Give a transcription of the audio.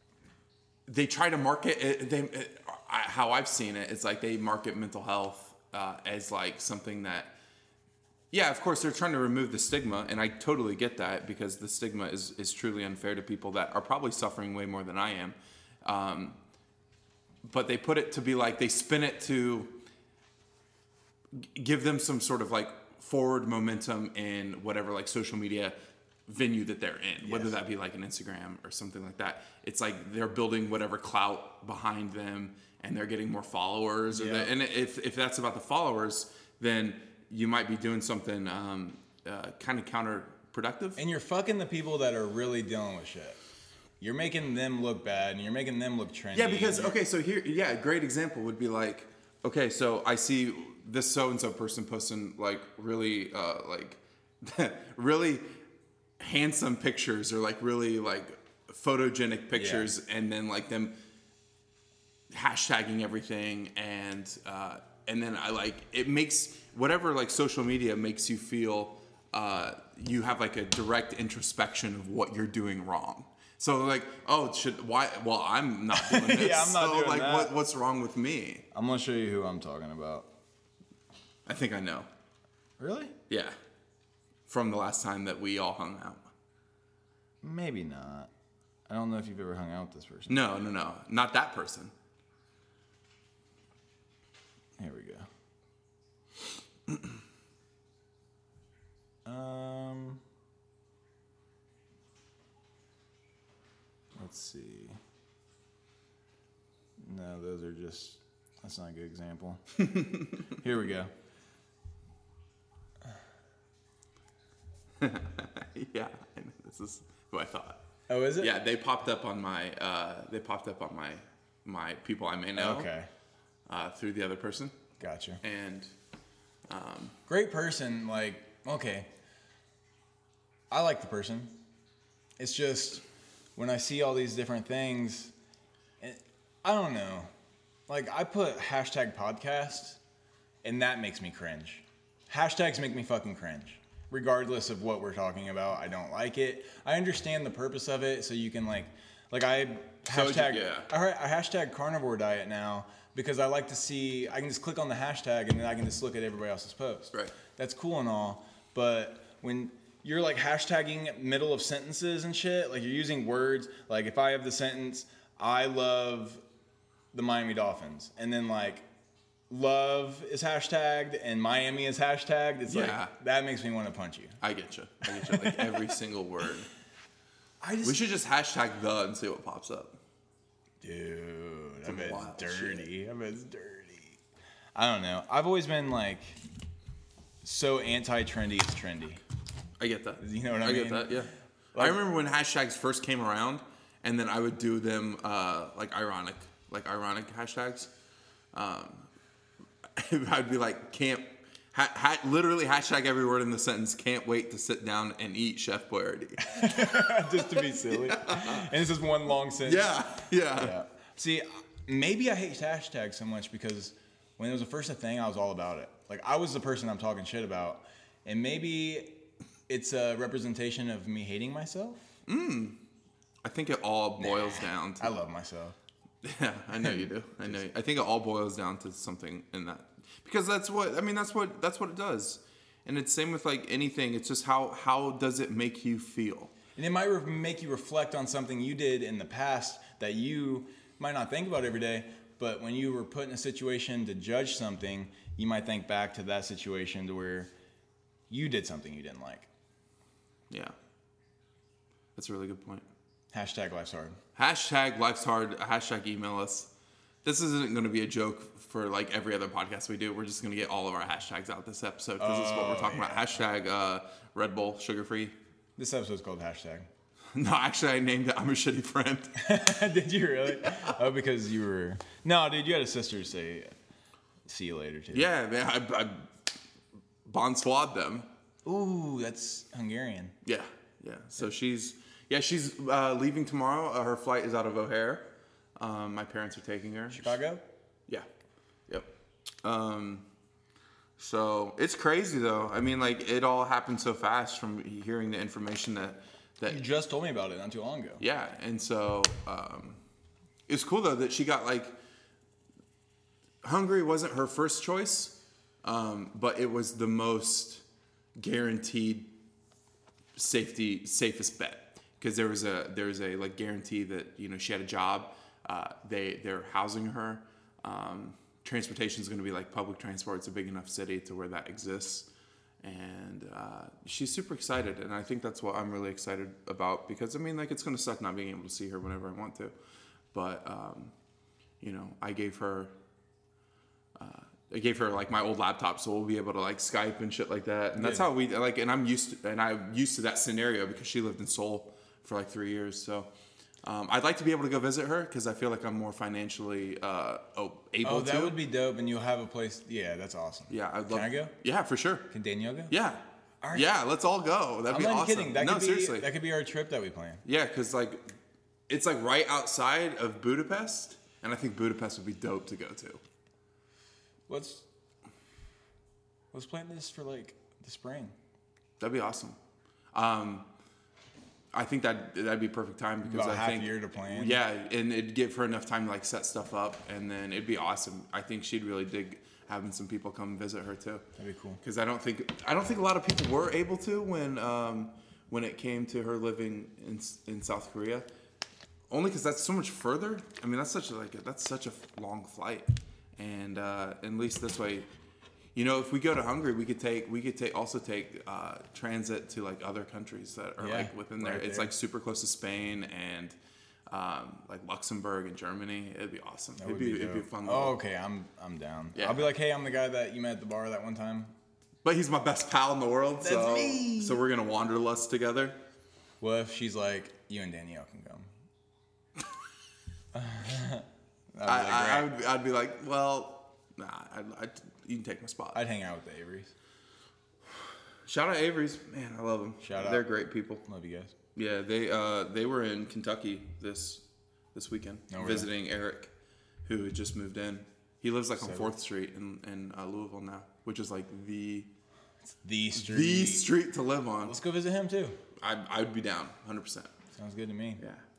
they try to market it, they it, I, how I've seen it. It's like they market mental health uh, as like something that, yeah, of course they're trying to remove the stigma, and I totally get that because the stigma is is truly unfair to people that are probably suffering way more than I am. Um, but they put it to be like they spin it to g- give them some sort of like forward momentum in whatever like social media venue that they're in whether Yes. that be like an instagram or something like that it's like they're building whatever clout behind them and they're getting more followers or Yeah. that, and if, if that's about the followers then you might be doing something um, uh, kind of counterproductive And you're fucking the people that are really dealing with shit. You're making them look bad, and you're making them look trendy. Yeah, because and you're- okay, so here, yeah, a great example would be like, okay, so I see this so and so person posting like really, uh, like really handsome pictures or like really like photogenic pictures, and then like them hashtagging everything, and uh, and then I like it makes whatever like social media makes you feel. Uh, you have like a direct introspection of what you're doing wrong. So like, oh, should why? Well, I'm not doing this. Yeah, I'm not so, doing like, that. What, what's wrong with me? I'm gonna show you who I'm talking about. I think I know. Really? Yeah, from the last time that we all hung out. Maybe not. I don't know if you've ever hung out with this person. No, no, no, not that person. Here we go. um, let's see. No, those are just. That's not a good example. Here we go. yeah, I know. this is who I thought. Oh, is it? Yeah, they popped up on my. Uh, they popped up on my my people I may know Okay. uh, through the other person, Gotcha. and Um, Great person, like okay. I like the person. It's just when I see all these different things, it, I don't know. Like I put hashtag podcast, and that makes me cringe. Hashtags make me fucking cringe. Regardless of what we're talking about, I don't like it. I understand the purpose of it, so you can like, like I So you- hashtag. yeah. I har- I hashtag carnivore diet now because I like to see. I can just click on the hashtag and then I can just look at everybody else's post. Right. That's cool and all, but when you're like hashtagging middle of sentences and shit, like you're using words. Like if I have the sentence, I love the Miami Dolphins, and then like love is hashtagged and Miami is hashtagged. It's Yeah. like that makes me want to punch you. I get you. I get you. Like every single word. I just We should just hashtag the and see what pops up. Dude, I bet wild it's dirty. I bet it's dirty. I don't know. I've always been like so anti-trendy. It's trendy. I get that. You know what I get mean? that. Yeah. I remember when hashtags first came around, and then I would do them uh, like ironic, like ironic hashtags. Um, I'd be like, "Can't." Ha- ha- literally hashtag every word in the sentence. Can't wait to sit down and eat Chef Boyardee. just to be silly. And this is one long sentence. yeah, yeah, Yeah. See, maybe I hate hashtags so much because when it was the first thing, I was all about it. Like I was the person I'm talking shit about, and maybe it's a representation of me hating myself. I think it all boils down. to I love myself. Yeah, I know you do. I know. You. I think it all boils down to something in that because that's what I mean. That's what that's what it does, and it's same with like anything. It's just how how does it make you feel? And it might re- make you reflect on something you did in the past that you might not think about every day, but when you were put in a situation to judge something, you might think back to that situation to where you did something you didn't like. Yeah, that's a really good point. Hashtag life's hard. Hashtag life's hard. Hashtag email us. This isn't going to be a joke for like every other podcast we do. We're just going to get all of our hashtags out this episode because it's what we're talking about. Hashtag uh, Red Bull sugar free. This episode's called hashtag. No, actually, I named it. I'm a shitty friend. did you really? Oh, because you were. No, dude, you had a sister say, see you later, too. yeah, man, I, I bonsoired them. Ooh, that's Hungarian. Yeah, yeah. So she's yeah she's uh, leaving tomorrow. Uh, her flight is out of O'Hare. Um, my parents are taking her. Chicago? Yeah. Yep. Um, so it's crazy though. I mean, like it all happened so fast from hearing the information that that You just told me about it not too long ago. yeah, and so um, it's cool though that she got like Hungary wasn't her first choice, um, but it was the most guaranteed safety safest bet because there was a there was a like guarantee that you know she had a job. Uh, they they're housing her. Um, transportation is going to be like public transport. It's a big enough city to where that exists, and uh, she's super excited. And I think that's what I'm really excited about because I mean like it's going to suck not being able to see her whenever I want to, but um, you know I gave her uh, I gave her like my old laptop, so we'll be able to like Skype and shit like that. And that's Yeah. how we like. And I'm used to, and I'm used to that scenario because she lived in Seoul for like three years. So um, I'd like to be able to go visit her because I feel like I'm more financially uh, o- able Oh, to. that would be dope, and you'll have a place. Yeah, that's awesome. yeah, I'd Can love. I go? Yeah, for sure. Can Danielle go? Yeah. right. Yeah, let's all go. That'd I'm be not awesome. even kidding. That no, could be seriously. that could be our trip that we plan. Yeah, because like it's like right outside of Budapest, and I think Budapest would be dope to go to. Let's let's plan this for like the spring. That'd be awesome. Um, I think that that'd be perfect time because About I half a think year to plan. Yeah, and it'd give her enough time to like set stuff up, and then it'd be awesome. I think she'd really dig having some people come visit her too. That'd be cool. Because I don't think I don't think a lot of people were able to when um, when it came to her living in S- in South Korea. Only because that's so much further. I mean, that's such a, like a, that's such a long flight, and uh, at least this way, you know, if we go to Hungary, we could take we could take also take uh, transit to like other countries that are Yeah, like within there. right It's there. like super close to Spain and um, like Luxembourg and Germany. It'd be awesome. it'd be, it'd be dope. fun. Oh, okay. I'm I'm down. Yeah. I'll be like, hey, I'm the guy that you met at the bar that one time. But he's my best pal in the world, so me. so we're gonna wanderlust together. Well, if she's like, you and Danielle can come. I'd be I, like, I, I "Great." would, I'd be like, well, nah, I'd, I'd, you can take my spot. I'd hang out with the Averys. Shout out Avery's, man, I love them. Shout out. they're great people. Love you guys. Yeah, they uh, they were in Kentucky this this weekend Oh, really? visiting Eric, who had just moved in. He lives like on Fourth Street in in uh, Louisville now, which is like the The street. the street to live on. Let's go visit him too. I I would be down, hundred percent. Sounds good to me. Yeah,